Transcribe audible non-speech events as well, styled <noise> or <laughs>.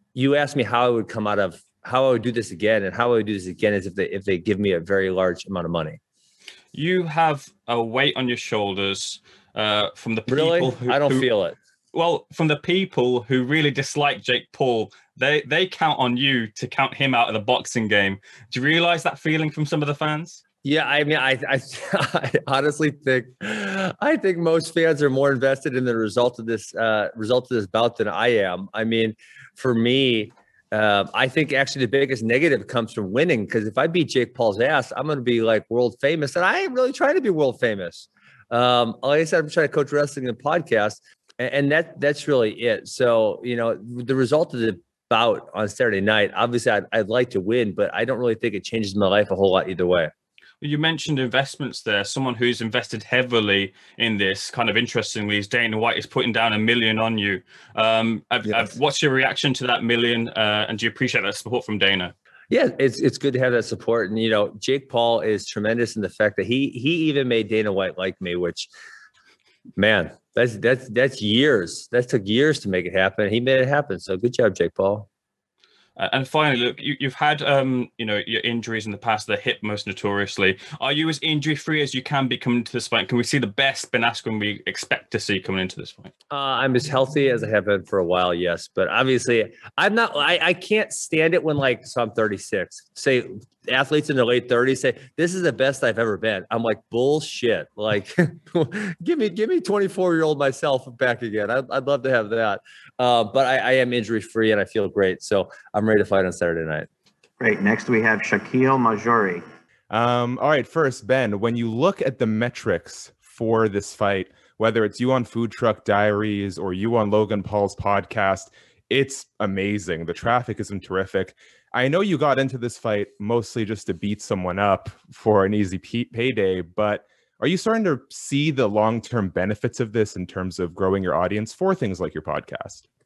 you asked me how I would come out of how I would do this again, and how I would do this again is if they if they give me a very large amount of money. You have a weight on your shoulders uh, from the people. Really, who, I don't who- feel it. well from the people who really dislike Jake Paul. They they count on you to count him out of the boxing game. Do you realize that feeling from some of the fans? Yeah, I mean, I, I, <laughs> I honestly think, I think most fans are more invested in the result of this uh, result of this bout than I am. I mean, for me, uh, I think actually the biggest negative comes from winning because if I beat Jake Paul's ass, I'm going to be like world famous, and I ain't really trying to be world famous. Um, like I said, I'm trying to coach wrestling and podcast, and, and that that's really it. So you know, the result of the bout on Saturday night, obviously, I'd, I'd like to win, but I don't really think it changes my life a whole lot either way. You mentioned investments there. Someone who's invested heavily in this, kind of interestingly, is Dana White is putting down a million on you. Um, I've, Yes. I've, what's your reaction to that million? Uh, and do you appreciate that support from Dana? Yeah, it's it's good to have that support, and you know, Jake Paul is tremendous in the fact that he he even made Dana White like me, which, man, that's that's that's years. That took years to make it happen. He made it happen. So good job, Jake Paul. Uh, and finally, look, you, you've had, um, you know, your injuries in the past, the hip most notoriously. Are you as injury free as you can be coming this fight? Can we see the best Ben Askren we expect to see coming into this fight? Uh, I'm as healthy as I have been for a while, yes, but obviously, I'm not. I, I can't stand it when like so I'm 36. Say athletes in their late 30s say this is the best I've ever been. I'm like bullshit. Like, <laughs> give me give me 24 year old myself back again. I'd, I'd love to have that. Uh, but I, I am injury free and I feel great. So I'm ready to fight on Saturday night. Great. Next we have Shaquille Majori. Um, all right, first, Ben, when you look at the metrics for this fight, whether it's you on Food Truck Diaries or you on Logan Paul's podcast, it's amazing. The traffic has been terrific. I know you got into this fight mostly just to beat someone up for an easy p- payday, but are you starting to see the long term benefits of this in terms of growing your audience for things like your podcast?